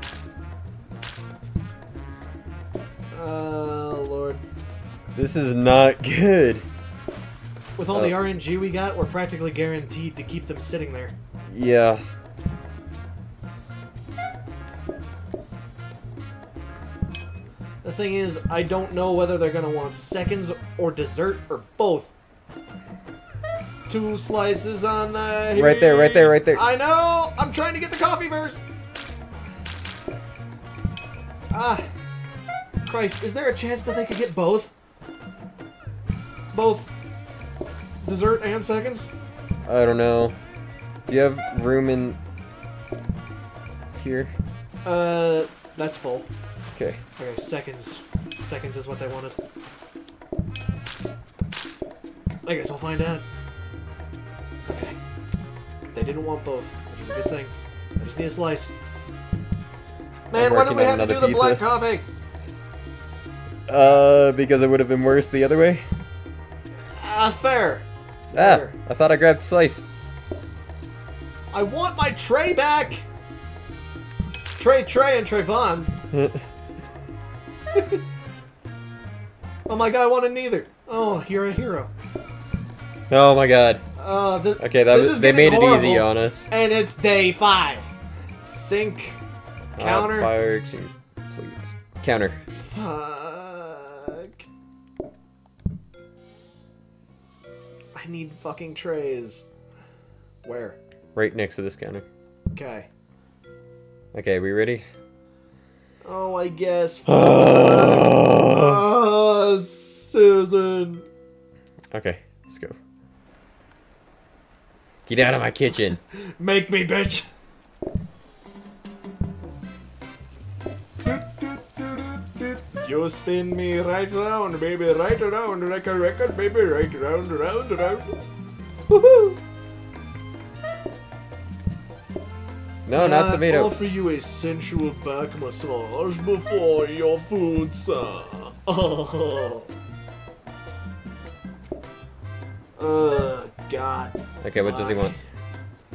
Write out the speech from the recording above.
Oh, Lord. This is not good. With all the Oh. RNG we got, we're practically guaranteed to keep them sitting there. Yeah. The thing is, I don't know whether they're gonna want seconds or dessert or both. Two slices on the. Right there, right there, right there. I know. I'm trying to get the coffee first. Ah, Christ! Is there a chance that they could get both? Both dessert and seconds? I don't know. Do you have room in here? Uh, that's full. Okay. Okay, seconds. Seconds is what they wanted. I guess I'll find out. They didn't want both, which is a good thing. I just need a slice. Man, why did we have to do another the black coffee? Uh, because it would have been worse the other way. Ah, fair. Ah, Fair. I thought I grabbed slice. I want my tray back! Trey, Trey, and Trayvon. Oh my god, I wanted neither. Oh, you're a hero. oh my god. Uh, th Okay, that was, is they made getting it easy on us. And it's day five. Sink. Uh, Counter. fire exchange, please. Counter. Fuck. I need fucking trays. Where? Right next to this counter. Okay. Okay, we ready? Oh, I guess. Uh, Susan. Okay, let's go. Get out of my kitchen. Make me, bitch. You spin me right round, baby, right around, like a record, baby, right round, round, round. Woohoo! No, not I tomato. offer you a sensual back massage before your food, sir. Oh. Uh, God. Okay, what does he want?